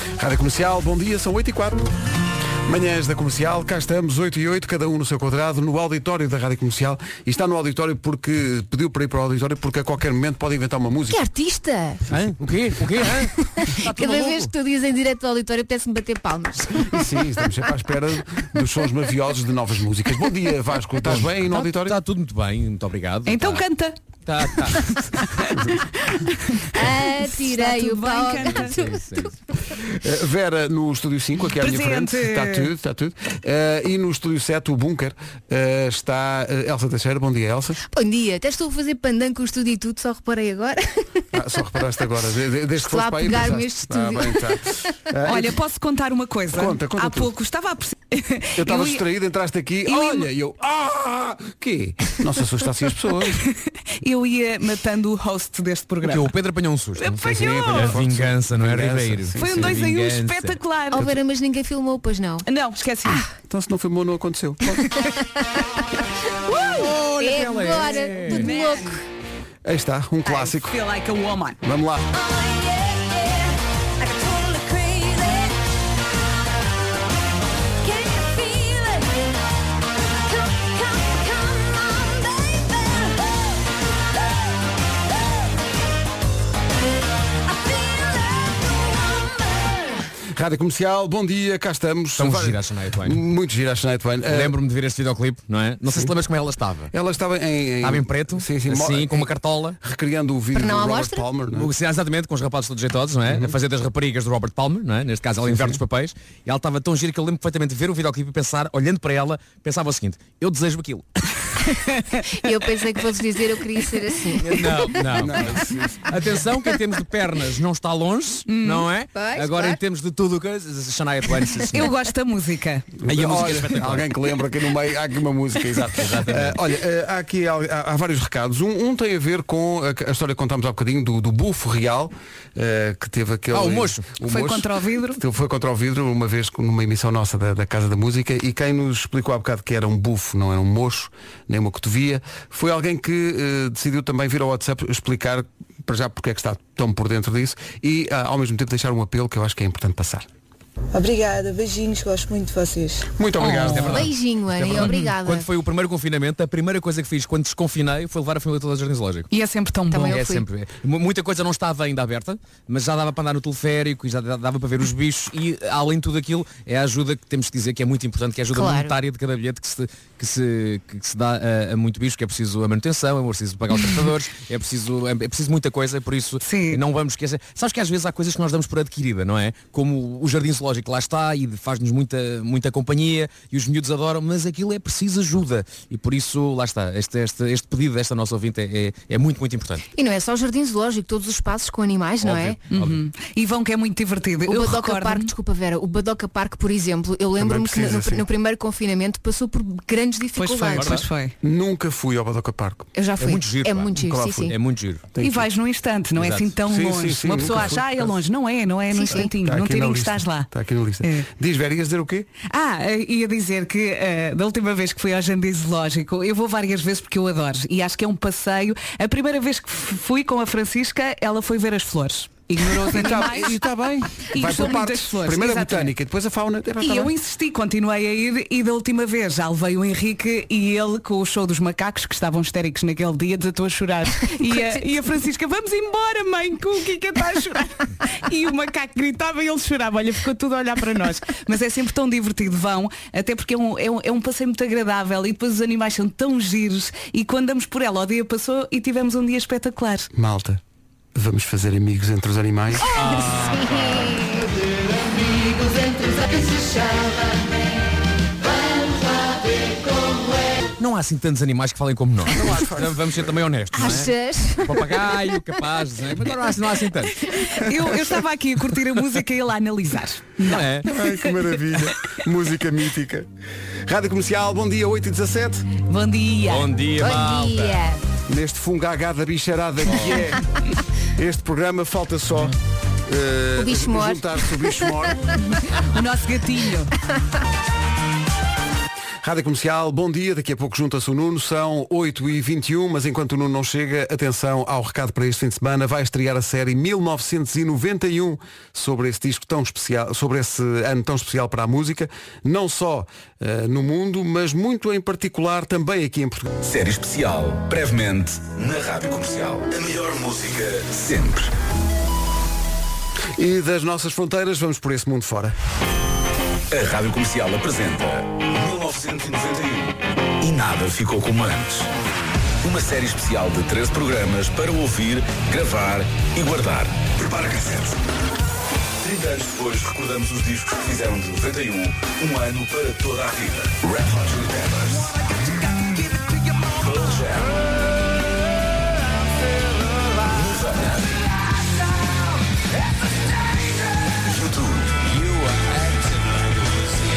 Rádio Comercial, bom dia, são 8 e 4. Manhãs da Comercial, cá estamos, 8 e 8, cada um no seu quadrado, no auditório da Rádio Comercial. E está no auditório porque pediu para ir para o auditório porque a qualquer momento pode inventar uma Que música. artista! Hã? O quê? O quê? Hã? Está tudo Cada maluco. vez que tu dizes em direto ao auditório apetece-me bater palmas. E sim, estamos sempre à espera dos sons maviosos de novas músicas. Bom dia, Vasco, estás bem no Está- auditório? Está tudo muito bem, muito obrigado. Tá, Então Está- canta. está- está- Atirei o Está tudo pau. bem, canta. sim, sim. Eh, Vera no estúdio 5, aqui à minha Presente. frente. Está tudo, está tudo. Eh, e no estúdio 7, o bunker, eh, está eh, Elsa Teixeira. Bom dia, Elsa. Bom dia, até estou a fazer pandan com o estúdio e tudo, só reparei agora. Ah, só reparaste agora, de- de- desde que Lá foste para aí. pegar-me pensaste. este Ah, estúdio. bem, tá. Olha, posso contar uma coisa? Conta, conta Há tudo. pouco estava a perce- Eu estava ia- distraído, entraste aqui, eu ia- olha, e eu, ah, quê? Não se assusta assim as pessoas. Eu ia matando o host deste Porque programa. o Pedro apanhou um susto. não sei se- Apanhou! A vingança, não é, Vingança, Ribeiro? sim, Foi um 2 em 1 um Vingança. espetacular. Ó Vera, mas ninguém filmou, pois não. Não, esqueci. Então se não filmou, não aconteceu. é ela é. agora, tudo louco. Aí está, um clássico. I feel like a woman. Vamos lá. Rádio Comercial, bom dia, cá estamos. Tão Várias- gira a Shania Twain. Muito gira a Shania Twain. Ah, Lembro-me de ver este videoclipe, não é? Não sei se lembras como ela estava. Ela estava em... Estava em preto, Sim, sim. mo- assim, com uma em- cartola. Recriando o vídeo Para do não à Robert mostra? Palmer, não é? O- sim, exatamente, com os rapazes todos jeitosos, não é? A fazer das raparigas do Robert Palmer, não é? Neste caso, ela inverte os papéis. E ela estava tão gira que eu lembro perfeitamente de ver o videoclipe e pensar, olhando para ela, pensava o seguinte, eu desejo aquilo. Eu pensei que fosse dizer, eu queria ser assim. Não, não. Atenção que em termos de pernas não está longe, não é? Hum. Pois, Agora em claro. termos de tudo o que é, Shania Twain, sim, senhor. Eu gosto da música. Aí a música Olha, é espetacular. alguém que lembra aqui no meio, há aqui uma música, exato. Ah, olha, ah, há aqui al- há, há vários recados. Um, um tem a ver com a, a história que contámos há bocadinho do, do bufo real, ah, que teve aquele. Ah, o mocho. Foi contra o vidro. Ele foi contra o vidro uma vez numa emissão nossa da, da Casa da Música e quem nos explicou há bocado que era um bufo, não era um mocho, nem uma cotovia, foi alguém que eh, decidiu também vir ao WhatsApp explicar para já porque é que está tão por dentro disso e ah, ao mesmo tempo deixar um apelo que eu acho que é importante passar. Obrigada, beijinhos, gosto muito de vocês. Muito obrigado. é verdade. Oh, Beijinho, Ana, e obrigada. Quando foi o primeiro confinamento, a primeira coisa que fiz quando desconfinei foi levar a família toda ao Jardim Zoológico. E é sempre tão bom. Também É fui. sempre. mu- Muita coisa não estava ainda aberta, mas já dava para andar no teleférico e já da- dava para ver os bichos e além de tudo aquilo é a ajuda que temos de dizer que é muito importante, que é a ajuda Claro. monetária de cada bilhete que se, que se, que se dá a, a muito bicho, que é preciso a manutenção, é preciso pagar os tratadores, é preciso, é preciso muita coisa, por isso Sim. não vamos esquecer. Sabes que às vezes há coisas que nós damos por adquirida, não é? Como o jardim zoológico lá está e faz-nos muita, muita companhia e os miúdos adoram, mas aquilo é preciso ajuda. E por isso, lá está, este, este, este pedido desta nossa ouvinte é- é- é muito, muito importante. E não é só o jardim zoológico, todos os espaços com animais, não é? Óbvio, óbvio. E vão que é muito divertido. O Eu Badoca Parque, recordo. desculpa Vera, o Badoca Parque, por exemplo, eu lembro-me que precisa, no, sim. no primeiro confinamento passou por grandes Pois foi, dificuldades. pois foi. Nunca fui ao Badoca Parque. Eu já fui. é muito giro, é pá. muito giro, Nunca lá sim, fui. sim. É muito giro. E vais num instante, não é Exato. assim tão Sim, longe. sim, sim, Uma pessoa nunca fui, acha, ah, é por longe. Não é, não é, num Sim, sim. instantinho, Está num Tá aqui na tirinho lista. estás lá. É. Está aqui na lista. Diz, Vera, ias dizer o quê? Ah, eh, ia dizer que eh, da última vez que fui ao Jardim Zoológico, eu vou várias vezes porque eu adoro e acho que é um passeio. A primeira vez que f- fui com a Francisca, ela foi ver as flores. Ignorou os E tá- animais. e está bem. E Vai gostou muito por partes. das flores. Primeiro a Exatamente. botânica, depois a fauna. Tá bem, tá E eu bem. insisti, continuei a ir e da última vez já levei o Henrique e ele com o show dos macacos que estavam histéricos naquele dia desatou a chorar. E a, e a Francisca, vamos embora mãe, que o Kika está a chorar. E o macaco gritava e ele chorava, olha, ficou tudo a olhar para nós. Mas é sempre tão divertido, vão, até porque é um, é um, é um passeio muito agradável e depois os animais são tão giros e quando andamos por ela o dia passou e tivemos um dia espetacular. Malta, vamos fazer amigos entre os animais. Oh! É Não há assim tantos animais que falem como nós. Então Vamos ser também honestos. não é? Achas? Papagaio, capaz, não é? mas não há, não há assim tantos. Eu, eu estava aqui a curtir a música e ele a analisar. Não é? Ai, que maravilha. Música mítica. Rádio Comercial, bom dia, 8 e 17. Bom dia. Bom dia, Bom malta. dia. Neste fungagá da bicharada que é este programa, falta só. eh, O bicho mor. Juntar-se o bicho mor. O nosso gatinho. Rádio Comercial, bom dia. Daqui a pouco junta-se o Nuno. São 8h21, mas enquanto o Nuno não chega, atenção ao recado para este fim de semana. Vai estrear a série 1991 sobre esse disco tão especial, sobre esse ano tão especial para a música, não só eh, no mundo, mas muito em particular também aqui em Portugal. Série especial, brevemente, na Rádio Comercial. A melhor música sempre. E das nossas fronteiras, vamos por esse mundo fora. A Rádio Comercial apresenta 1991 e nada ficou como antes. Uma série especial de 13 programas para ouvir, gravar e guardar. Prepara a cassete. 30 anos depois recordamos os discos que fizeram de 91 um ano para toda a vida. Red Hot Chili Peppers. Pearl Jam. Nirvana. YouTube.